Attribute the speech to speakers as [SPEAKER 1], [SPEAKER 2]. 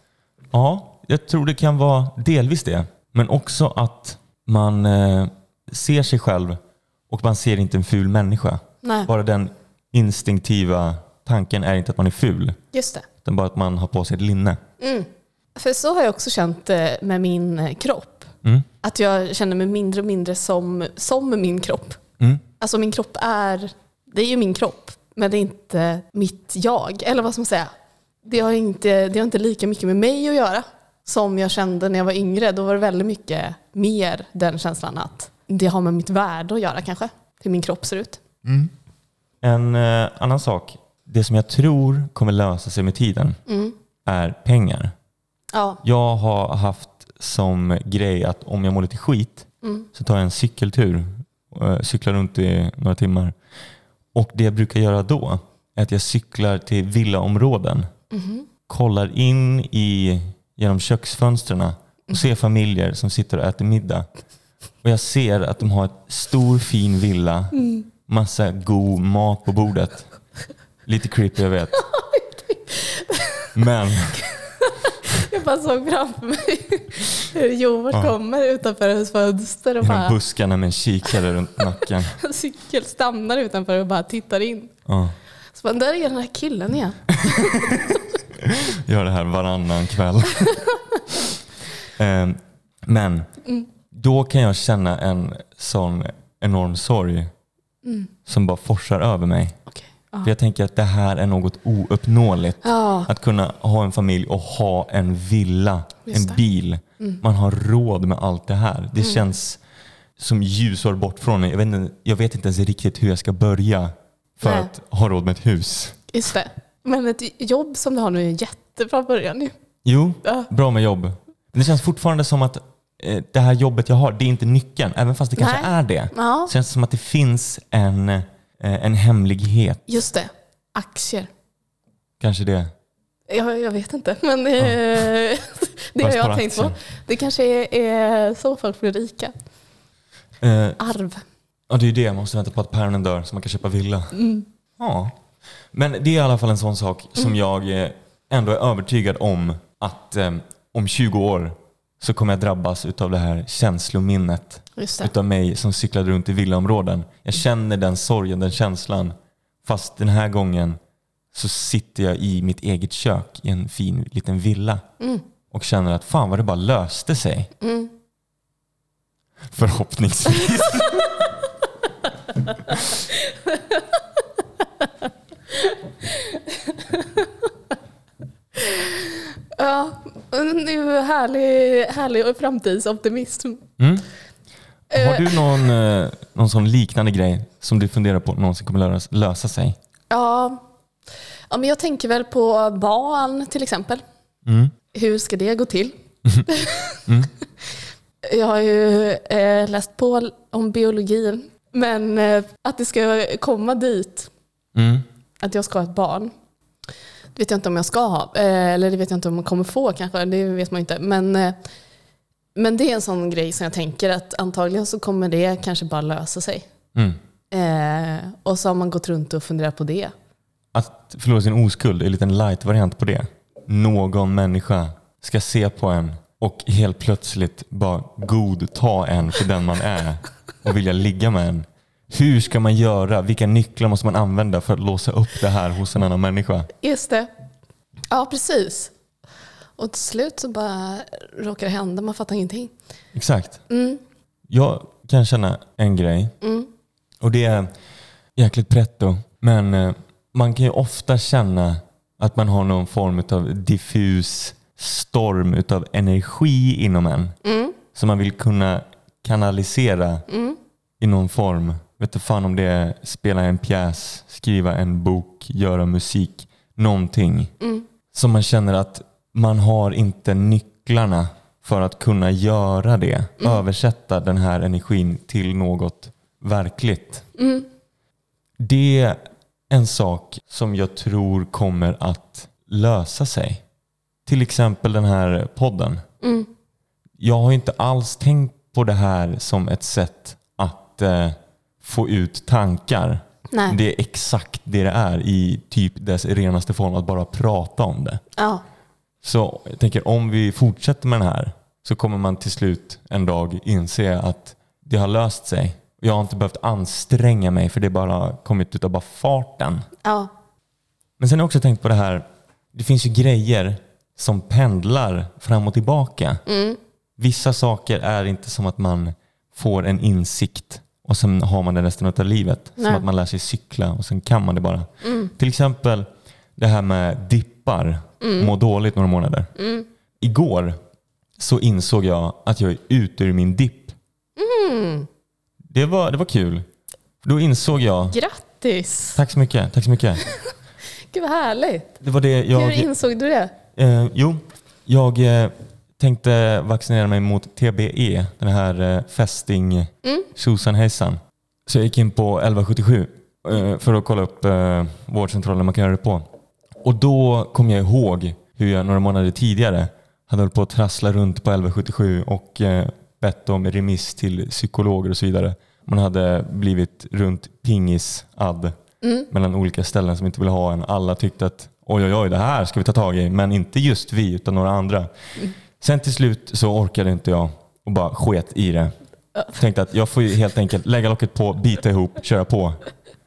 [SPEAKER 1] Ja, jag tror det kan vara delvis det. Men också att man eh, ser sig själv och man ser inte en ful människa.
[SPEAKER 2] Nej,
[SPEAKER 1] Bara den instinktiva tanken är inte att man är ful,
[SPEAKER 2] just det.
[SPEAKER 1] utan bara att man har på sig ett linne.
[SPEAKER 2] För så har jag också känt eh, med min eh, kropp.
[SPEAKER 1] Mm.
[SPEAKER 2] Att jag känner mig mindre och mindre som, som min kropp.
[SPEAKER 1] Mm.
[SPEAKER 2] Alltså min kropp är, det är ju min kropp, men det är inte mitt jag. Eller vad ska man säga? Det har inte, det har inte lika mycket med mig att göra som jag kände när jag var yngre. Då var det väldigt mycket mer den känslan att det har med mitt värde att göra kanske. Hur min kropp ser ut.
[SPEAKER 1] En eh, annan sak, det som jag tror kommer lösa sig med tiden
[SPEAKER 2] Mm.
[SPEAKER 1] är pengar.
[SPEAKER 2] Ja.
[SPEAKER 1] Jag har haft som grej att om jag mår lite skit
[SPEAKER 2] Mm.
[SPEAKER 1] så tar jag en cykeltur. eh, Cyklar runt i några timmar. Och det jag brukar göra då är att jag cyklar till villaområden.
[SPEAKER 2] Mhm.
[SPEAKER 1] Kollar in i, genom köksfönstren och ser familjer som sitter och äter middag. Och jag ser att de har ett stor fin villa, massa god mat på bordet. Lite creepy jag vet. Men
[SPEAKER 2] Jag bara såg framför mig hur Joel kommer utanför hennes fönster och bara
[SPEAKER 1] buskarna med en kikare runt nacken.
[SPEAKER 2] cykel stannar utanför och bara tittar in.
[SPEAKER 1] Ja.
[SPEAKER 2] Så bara, där är den här killen igen.
[SPEAKER 1] Gör det här varannan kväll. Ehm, Men då kan jag känna en sån enorm sorg som bara forsar över mig.
[SPEAKER 2] Okej.
[SPEAKER 1] För jag tänker att det här är något ouppnåeligt.
[SPEAKER 2] Ja.
[SPEAKER 1] Att kunna ha en familj och ha en villa,
[SPEAKER 2] Just
[SPEAKER 1] en
[SPEAKER 2] det. Mm.
[SPEAKER 1] bil. Man har råd med allt det här. Det känns som ljusår bort från. Jag vet, inte, jag vet inte ens riktigt hur jag ska börja för
[SPEAKER 2] Nej.
[SPEAKER 1] att ha råd med ett hus.
[SPEAKER 2] Just det. Men ett jobb som du har nu är en jättebra början ju.
[SPEAKER 1] Jo,
[SPEAKER 2] Ja.
[SPEAKER 1] bra med jobb. Men det känns fortfarande som att eh, det här jobbet jag har, det är inte nyckeln. Även fast det kanske
[SPEAKER 2] Nej.
[SPEAKER 1] är det.
[SPEAKER 2] Ja.
[SPEAKER 1] Det känns som att det finns en, en hemlighet.
[SPEAKER 2] Just det. Aktier.
[SPEAKER 1] Kanske det.
[SPEAKER 2] Jag, jag vet inte, men eh, det har jag tänkt på. Det kanske är, är så folk blir rika.
[SPEAKER 1] Eh,
[SPEAKER 2] Arv.
[SPEAKER 1] Ja, det är ju det. Man måste vänta på att päronen dör så man kan köpa villa.
[SPEAKER 2] Mm.
[SPEAKER 1] Ja. Men det är i alla fall en sån sak som jag eh, ändå är övertygad om att eh, om 20 år så kommer jag drabbas utav det här känslominnet
[SPEAKER 2] Just
[SPEAKER 1] utav mig som cyklade runt i villaområden. Jag känner den sorgen, den känslan. Fast den här gången så sitter jag i mitt eget kök i en fin liten villa och känner att fan vad det bara löste sig. Förhoppningsvis.
[SPEAKER 2] Ja, det är härlig, härlig framtidsoptimism.
[SPEAKER 1] Mm.
[SPEAKER 2] Eh.
[SPEAKER 1] Har du någon, eh, någon sån liknande grej som du funderar på någonsin kommer lösa, lösa sig?
[SPEAKER 2] Ja. ja, men jag tänker väl på barn till exempel.
[SPEAKER 1] Mm.
[SPEAKER 2] Hur ska det gå till? Jag har ju eh, läst på om biologin, men att det ska komma dit,
[SPEAKER 1] Mm.
[SPEAKER 2] att jag ska ha ett barn, det vet jag inte om jag ska ha. Eh, eller det vet jag inte om man kommer få kanske, det vet man inte. Men, eh, men det är en sån grej som jag tänker att antagligen så kommer det kanske bara lösa sig.
[SPEAKER 1] Mm.
[SPEAKER 2] Eh, och så har man gått runt och funderat på det.
[SPEAKER 1] Att förlora sin oskuld är en liten light-variant på det. Någon människa ska se på en och helt plötsligt bara godta en för den man är och vilja ligga med en. Hur ska man göra? Vilka nycklar måste man använda för att låsa upp det här hos en annan människa?
[SPEAKER 2] Just det. Ja, precis. Och till slut så bara råkar det hända, man fattar ingenting.
[SPEAKER 1] Exakt.
[SPEAKER 2] Mm,
[SPEAKER 1] Jag kan känna en grej
[SPEAKER 2] mm,
[SPEAKER 1] och det är jäkligt pretto. Men eh, man kan ju ofta känna att man har någon form av diffus storm utav energi inom en.
[SPEAKER 2] mm,
[SPEAKER 1] som man vill kunna kanalisera
[SPEAKER 2] mm.
[SPEAKER 1] i någon form. Vet du fan om det är spela en pjäs, skriva en bok, göra musik, någonting.
[SPEAKER 2] Mm.
[SPEAKER 1] Som man känner att man har inte nycklarna för att kunna göra det. Översätta den här energin till något verkligt.
[SPEAKER 2] Mm.
[SPEAKER 1] Det är en sak som jag tror kommer att lösa sig. Till exempel den här podden.
[SPEAKER 2] Mm.
[SPEAKER 1] Jag har inte alls tänkt på det här som ett sätt att eh, få ut tankar.
[SPEAKER 2] Nej.
[SPEAKER 1] Det är exakt det det är i typ dess renaste form, att bara prata om det.
[SPEAKER 2] Ja.
[SPEAKER 1] Så jag tänker om vi fortsätter med den här så kommer man till slut en dag inse att det har löst sig. Jag har inte behövt anstränga mig för det bara kommit utav bara farten.
[SPEAKER 2] Ja.
[SPEAKER 1] Men sen har jag också tänkt på det här, det finns ju grejer som pendlar fram och tillbaka.
[SPEAKER 2] Mm.
[SPEAKER 1] vissa saker är inte som att man får en insikt och sen har man det resten av livet.
[SPEAKER 2] Nej.
[SPEAKER 1] Som att man lär sig cykla och sen kan man det bara.
[SPEAKER 2] Mm.
[SPEAKER 1] Till exempel det här med dippar, må dåligt några månader.
[SPEAKER 2] Mm.
[SPEAKER 1] Igår så insåg jag att jag är ute ur min dipp.
[SPEAKER 2] Mm.
[SPEAKER 1] Det var, det var kul. Då insåg jag,
[SPEAKER 2] Grattis!
[SPEAKER 1] tack så mycket, tack så mycket.
[SPEAKER 2] Gud vad härligt.
[SPEAKER 1] Det var det
[SPEAKER 2] Hur
[SPEAKER 1] jag,
[SPEAKER 2] insåg du det?
[SPEAKER 1] eh, jo, jag eh, tänkte vaccinera mig mot TBE, den här eh, fästing
[SPEAKER 2] Mm.
[SPEAKER 1] tjosan hejsan. Så jag gick in på 1177 eh, för att kolla upp eh, vårdcentralen man kan göra det på. Och då kom jag ihåg hur jag några månader tidigare hade hållit på att trassla runt på 1177 och bett om remiss till psykologer och så vidare. Man hade blivit runt pingis-ad
[SPEAKER 2] Mm.
[SPEAKER 1] mellan olika ställen som inte ville ha en. Alla tyckte att oj oj oj det här ska vi ta tag i men inte just vi utan några andra. Sen till slut så orkade inte jag och bara sket i det. Tänkte att jag får ju helt enkelt lägga locket på, bita ihop, köra på.